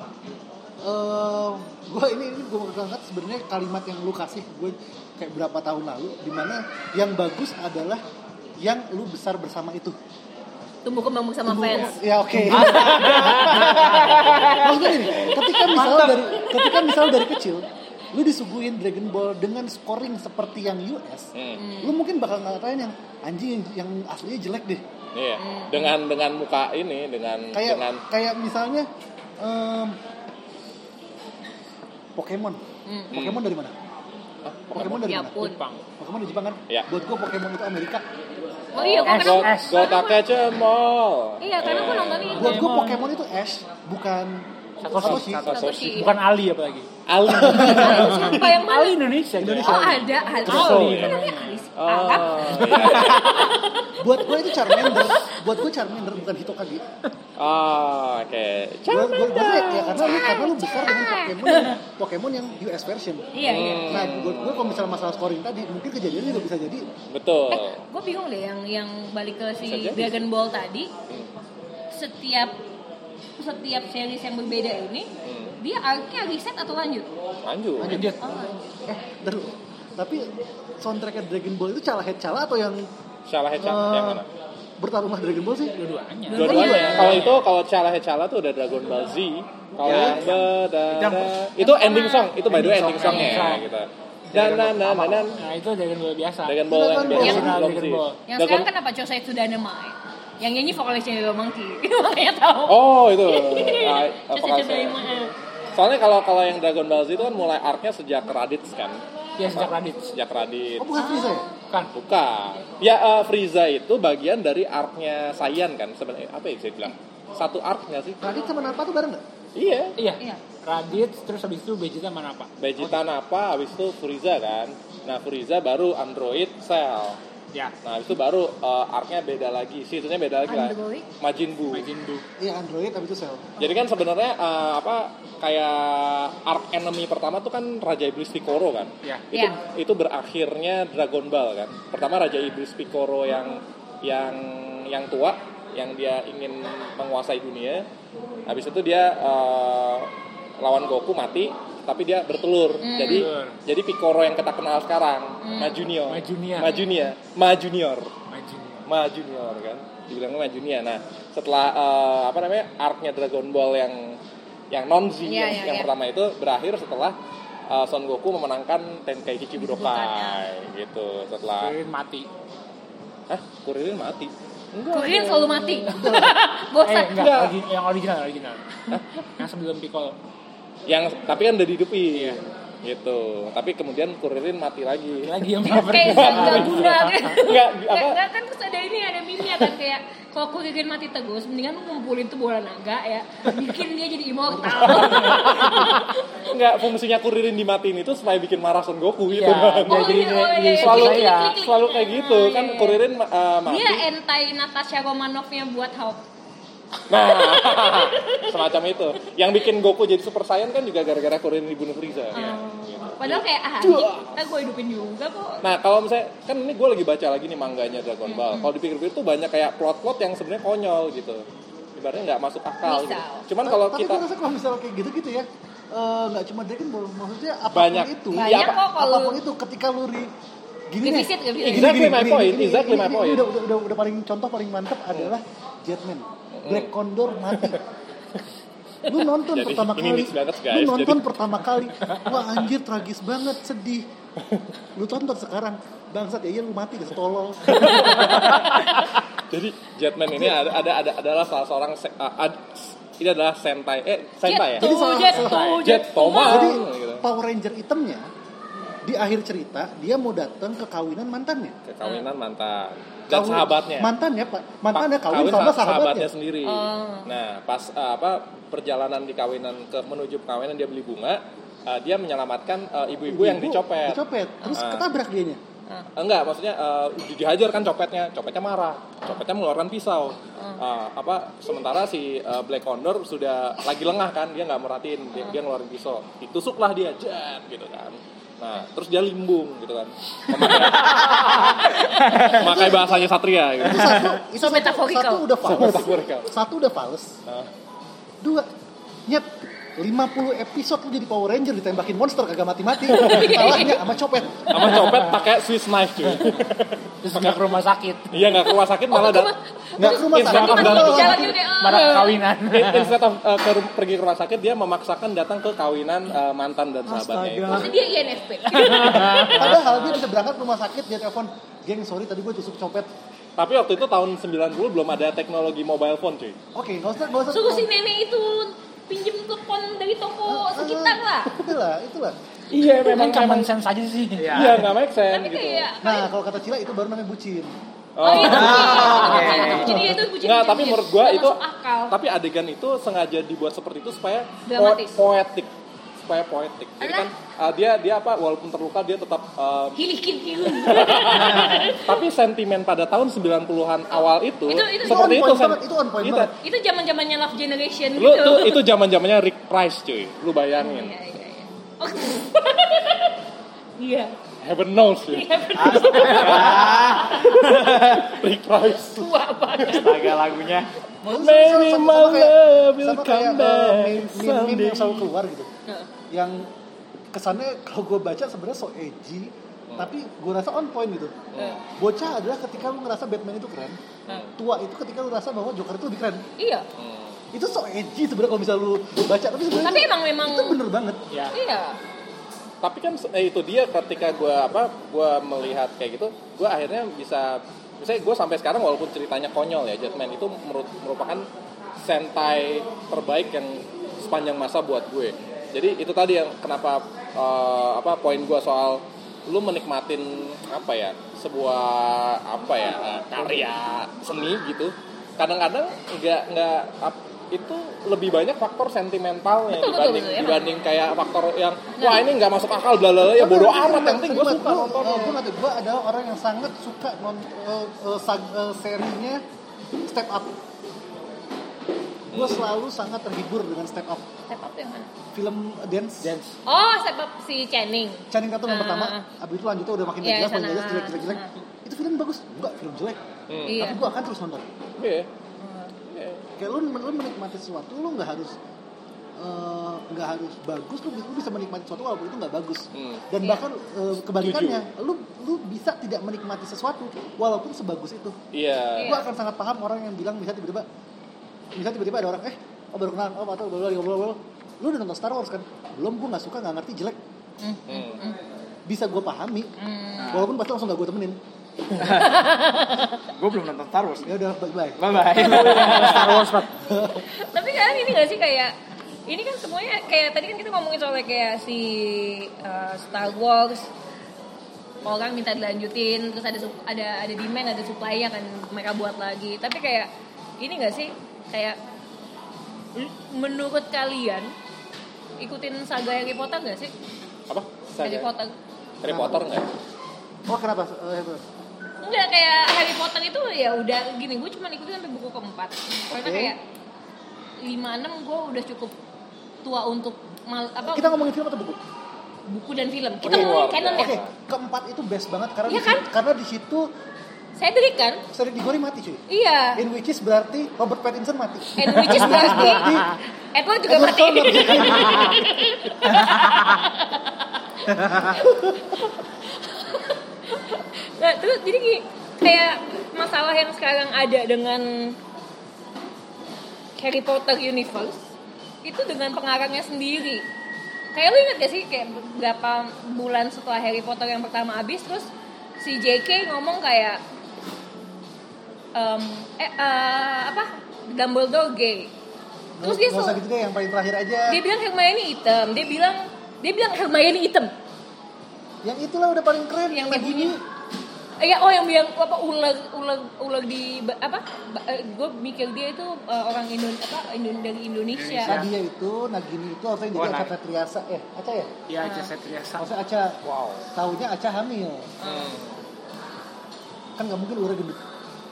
eh gue ini ini gue angkat sebenarnya kalimat yang lu kasih gue kayak berapa tahun lalu dimana yang bagus adalah yang lu besar bersama itu Tumbuh kembang sama fans. Ya oke. Maksudnya gini, ketika misal dari ketika misal dari kecil lu disuguhin Dragon Ball dengan scoring seperti yang US, hmm, lu mungkin bakal ngatain yang anjing yang, yang aslinya jelek deh. Iya. Dengan dengan muka ini dengan Kayak dengan kayak misalnya em, Pokemon. Pokemon dari mana? Hmm. Pokemon dari mana? Japun. Pokemon dari Jepang kan? Ya. Buat gua Pokemon itu Amerika. Oh iya, kok S, Eh, Go, karena S. go Takechemol. Iya, karena gue nontonnya itu. Buat gua Pokemon itu Ash, bukan Satoshi. Satoshi. Satoshi. Bukan Ali apalagi. Ali. Iya. Siapa yang Ali mana? Indonesia. Oh, ada Ali. Kesel, Ali. ya. Namanya Ali sih. Oh, Arab. iya. buat gue itu Charmander buat gue Charmander bukan Hitokage Oh, oke. gue gue gue ya karena lu karena lu besar dengan Pokemon yang, Pokemon yang US version Iya, iya. Hmm. nah buat gue kalau misalnya masalah scoring tadi mungkin kejadiannya juga bisa jadi Betul. Gue Eh, bingung deh yang yang balik ke si Bisa jadi. Dragon Ball tadi. Setiap setiap series yang berbeda ini Hmm. dia arc-nya reset atau lanjut? Lanjut. Lanjut. eh ntar dulu. tapi soundtracknya Dragon Ball itu cala head cala atau yang eh, Salah Hecha Eh, yang mana? Iya. bertarung sama Dragon Ball sih Dua-duanya. Dua-duanya. ya. Kalau itu kalau Chala He Chala tuh udah Dragon Ball Z. Kalau Iya. yang itu ending song, itu by the way ending songnya Ending song. Iya, gitu. Dan dan dan dan dan Nah itu Dragon Ball biasa. Dragon Ball yang kan- Dragon biasa Ball. belum Dragon sih. Ball. Yang Dragon- sekarang kenapa Chosei Tsudanemae? Yang nyanyi vokalisnya Yellow Monkey. Makanya tahu. Oh itu. Ah, Chosei apakah saya- Tsudanemae. Soalnya kalau kalau yang Dragon Ball Z itu kan mulai arc-nya sejak Raditz kan, Ya sejak Raditz. Kan? sejak Raditz. oh bukan Frieza ya Bukan. Bukan. Ya eh, Frieza itu bagian dari arc-nya Saiyan kan sebenarnya apa ya bisa bilang? Satu arc nggak sih? Raditz sama Nappa tuh bareng gak? Iya. Iya. Iya. Radit terus habis itu Vegeta mana apa? Vegetan apa, habis itu Furiza kan. Nah, Furiza baru Android Cell. Ya. Nah, habis itu baru uh, arc-nya beda lagi, seasonnya beda lagi lah. Android? Majin Bu. Majin Bu. Iya Android tapi itu sel. Jadi kan sebenarnya uh, apa kayak arc enemy pertama tuh kan Raja Iblis Piccolo kan. Ya. Itu Ya. itu berakhirnya Dragon Ball kan. Pertama Raja Iblis Piccolo yang yang yang tua yang dia ingin menguasai dunia. Habis itu dia uh, lawan Goku mati tapi dia bertelur. Jadi Betul. jadi Piccolo yang kita kenal sekarang, Ma Junior. Ma Junior. Ma Junior. Ma Junior. Majin Bu. Ma Junior kan dibilangnya Ma Junior nah setelah eh, apa namanya arc-nya Dragon Ball yang yang nonzi Iya, yang, iya, yang iya. pertama itu berakhir setelah eh, Son Goku memenangkan Tenkaichi Budokai gitu setelah Kuririn mati. Hah? Kuririn mati enggak Kuririn selalu mati. Bosan. Eh, enggak, Enggak. origi- yang original, original. yang sebelum Piccolo. yang tapi kan udah dihidupin Iya. gitu tapi kemudian Kuririn mati lagi Lagi yang kayak pertama. gak gak guna kan. enggak di- apa Enggak kan terus ada ini ada meme kan kayak kalau Kuririn mati tegus mendingan lu ngumpulin tuh bola naga ya bikin dia jadi immortal. enggak fungsinya Kuririn dimatiin itu supaya bikin marah Son Goku gitu Iya, kan dia Oh, jadi iya, oh, iya, iya. selalu Klik, klik, klik, klik. selalu kayak gitu Ah, iya, kan iya. Kuririn eh, mati Dia anti Natasha Romanovnya buat Hulk. Nah, semacam itu. Yang bikin Goku jadi Super Saiyan kan juga gara-gara Kuririn dibunuh Frieza. Iya. Padahal kayak ah anjing, ntar gue hidupin juga kok. Nah, kalau misalnya kan ini gue lagi baca lagi nih mangganya Dragon Ball. Kalau dipikir-pikir tuh banyak kayak plot-plot yang sebenarnya konyol gitu. Ibaratnya nggak masuk akal. Gitu. Misal. Cuman kalau Tapi kita gue rasa kalau misalnya kayak gitu-gitu ya, eh, nggak cuma Dragon Ball, maksudnya apapun Banyak. itu, Iya, Banyak apa- kok kalau apapun itu ketika lu ri gini deh. Defisit, Gini, defisit. Exactly gini, my gini, point, gini, exactly gini, my gini, point. Hmm. Udah, udah, udah, udah paling contoh paling mantep adalah Jetman, Black Condor mati. Lu nonton Jadi, pertama ini kali, niche banget, guys. lu nonton Jadi- pertama kali, wah anjir tragis banget, sedih. Lu tonton sekarang, bangsat ya iya lu mati deh, tolol. jadi Jetman ini ada, ada ada adalah salah seorang se- uh, ad- ini adalah Sentai eh Sentai ya. Jet tuh, salah- jet salah. tuh, Jet Toma Jadi gitu. Power Ranger itemnya di akhir cerita dia mau datang ke kawinan mantannya. Kekawinan mantan dan Nah. Kawin- sahabatnya. Mantannya pak, mantannya Pa- kawin, sama sa- sahabatnya. sendiri. Oh. Nah, pas eh, apa perjalanan di kawinan ke menuju kawinan dia beli bunga, eh, dia menyelamatkan eh, ibu-ibu yang dicopet. Dicopet, terus Ah. ketabrak dianya. Eh, Enggak, maksudnya eh, di- dihajar kan copetnya, copetnya marah, copetnya mengeluarkan pisau. Eh, apa sementara si eh, Black Condor sudah lagi lengah kan, dia nggak merhatiin, dia, dia ngeluarin pisau, ditusuklah dia, jet gitu kan. Nah, terus dia limbung gitu kan. Memakai, memakai bahasanya satria gitu. Itu satu, itu So satu, metaphorical. satu udah fals. metaphorical. Satu udah fals. Ah. Dua, nyet 50 episode lu jadi Power Ranger ditembakin monster kagak mati-mati. Salahnya sama copet. Sama copet pakai Swiss knife cuy. Terus nggak ke rumah sakit. Iya nggak ke rumah sakit malah Itu dan mah- Nggak ke rumah Iya, sakit. Jangan Mati-mati di dong. kan jalan juga. ah. Marah kawinan. instead of uh, ke- pergi ke rumah sakit dia memaksakan datang ke kawinan uh, mantan dan sahabatnya itu. Astaga. Maksudnya dia INFP. Padahal dia bisa berangkat ke rumah sakit dia telepon, geng sorry tadi gue tusuk copet. Tapi waktu itu tahun 90 belum ada teknologi mobile phone cuy. Oke, nggak usah, nggak usah. Suruh si nenek itu pinjem telepon dari toko sekitar lah. Itulah, itulah. Iya Memang kan common sense aja sih. Iya nggak make sense Tapi gitu. kayak ya, Nah, kalau kata Cila itu baru namanya bucin. Oh, iya. gitu. oke. Jadi ya itu bucin Nggak, tapi menurut gua itu gitu. akal. tapi adegan itu sengaja dibuat seperti itu supaya po- Dramatis. poetik supaya poetik. Jadi kan uh, dia dia apa walaupun terluka dia tetap uh, Hilikin hilun. tapi sentimen pada tahun 90-an awal itu, Itu- itu seperti on itu point sen- banget, itu on point itu- banget. itu zaman-zamannya love generation lu gitu. tuh itu zaman zamannya Rick Price cuy lu bayangin Iya, iya, iya. Oh. Iya. heaven knows ya Rick Price Tua banget. Astaga lagunya. Maybe my love will sama kayak come back eh, meme- meme- meme yang someday. selalu keluar gitu. Heeh. Yang kesannya kalau gue baca sebenarnya so edgy, tapi gue rasa on point gitu. Bocah adalah ketika lu ngerasa Batman itu keren, tua itu ketika lu ngerasa bahwa Joker itu lebih keren. Iya. Itu so edgy sebenarnya kalau misalnya lu baca, tapi sebenarnya Tapi itu- emang memang itu bener banget. Iya. Iya. tapi kan se- eh, itu dia ketika gue apa gue melihat kayak gitu gue akhirnya bisa misalnya gue sampai sekarang walaupun ceritanya konyol ya Jetman itu meru- merupakan sentai terbaik yang sepanjang masa buat gue jadi itu tadi yang kenapa eh, apa poin gue soal lu menikmatin apa ya sebuah apa ya eh, karya seni gitu kadang-kadang nggak nggak ap- itu lebih banyak faktor sentimentalnya Betul, ya, betul, dibanding betul, emang. dibanding kayak faktor yang wah ini nggak masuk akal bla bla bla, ya bodo amat yang penting gue suka nonton Gue kata gue adalah orang yang sangat suka nonton eh, eh, sag- eh, serinya Step Up. Gue selalu sangat terhibur dengan Step Up. Step up yang mana? Film dance, Oh, step up si Channing. Channing Tatum Ah. yang pertama, abis itu lanjutnya udah makin Iya, gak jelas, makin sana. gak jelas, jelek, jelek, jelek. Itu film bagus, enggak film jelek. Hmm. Iya. Tapi gue akan terus nonton. Iya. Kayak lu, lu menikmati sesuatu, lu nggak harus eh, nggak harus bagus, lu, lu bisa menikmati sesuatu walaupun itu nggak bagus. Hmm. Dan bahkan eh, kebalikannya, lu lu bisa tidak menikmati sesuatu walaupun sebagus itu. iya Gue akan sangat paham orang yang bilang bisa tiba-tiba bisa tiba-tiba ada orang eh oh baru kenal oh atau baru ngobrol lu udah nonton Star Wars kan belum gue nggak suka nggak ngerti jelek Hmm. bisa gue pahami Hmm. walaupun pasti langsung gak gue temenin Gue belum nonton Star Wars. ya udah bye bye Bye bye. Star Wars Pat. Tapi kadang ini gak sih kayak ini kan semuanya kayak tadi kan kita ngomongin soal kayak si uh, Star Wars orang minta dilanjutin terus ada sup- ada ada demand ada supply kan mereka buat lagi tapi kayak ini gak sih kayak l- menurut kalian ikutin saga Harry Potter gak sih apa Harry Potter Harry Potter nggak ya? oh kenapa Eh, eh, Enggak kayak Harry Potter itu ya udah gini gue cuma ikutin sampai buku keempat karena Oke. kayak lima enam gue udah cukup tua untuk mal, apa kita ngomongin film atau buku buku dan film kita Oke, ngomongin oke. canon ya Oh, iya. Oke, keempat itu best banget karena Iya di, kan? karena di situ Cedric kan Cedric Diggory mati cuy. iya In which is berarti Robert Pattinson mati. and which is berarti Edward juga Edward mati Cullen mati. nah terus jadi gini, kayak masalah yang sekarang ada dengan Harry Potter universe itu dengan pengarangnya sendiri kayak lu inget gak sih kayak beberapa bulan setelah Harry Potter yang pertama habis terus si JK ngomong kayak em, eh, eh, apa Dumbledore gay terus dia Nggak usah sel- gitu deh, yang paling terakhir aja. dia bilang Hermione hitam dia bilang dia bilang Hermione hitam Yang itulah udah paling keren. Yang lagi lagunya. ini Eh, ya, oh yang bilang apa ular ular ular di ba- apa? gue mikir dia itu eh, orang Indon apa Indon dari Indonesia. Tadi ya itu, Nagini itu harusnya jadi Oh, nah. Aca Petriasa. Eh, Aca ya? Ya, Jasa Triasa. Harusnya Aca. Wow. Tahunya Aca hamil. Kan nggak mungkin udah gendut.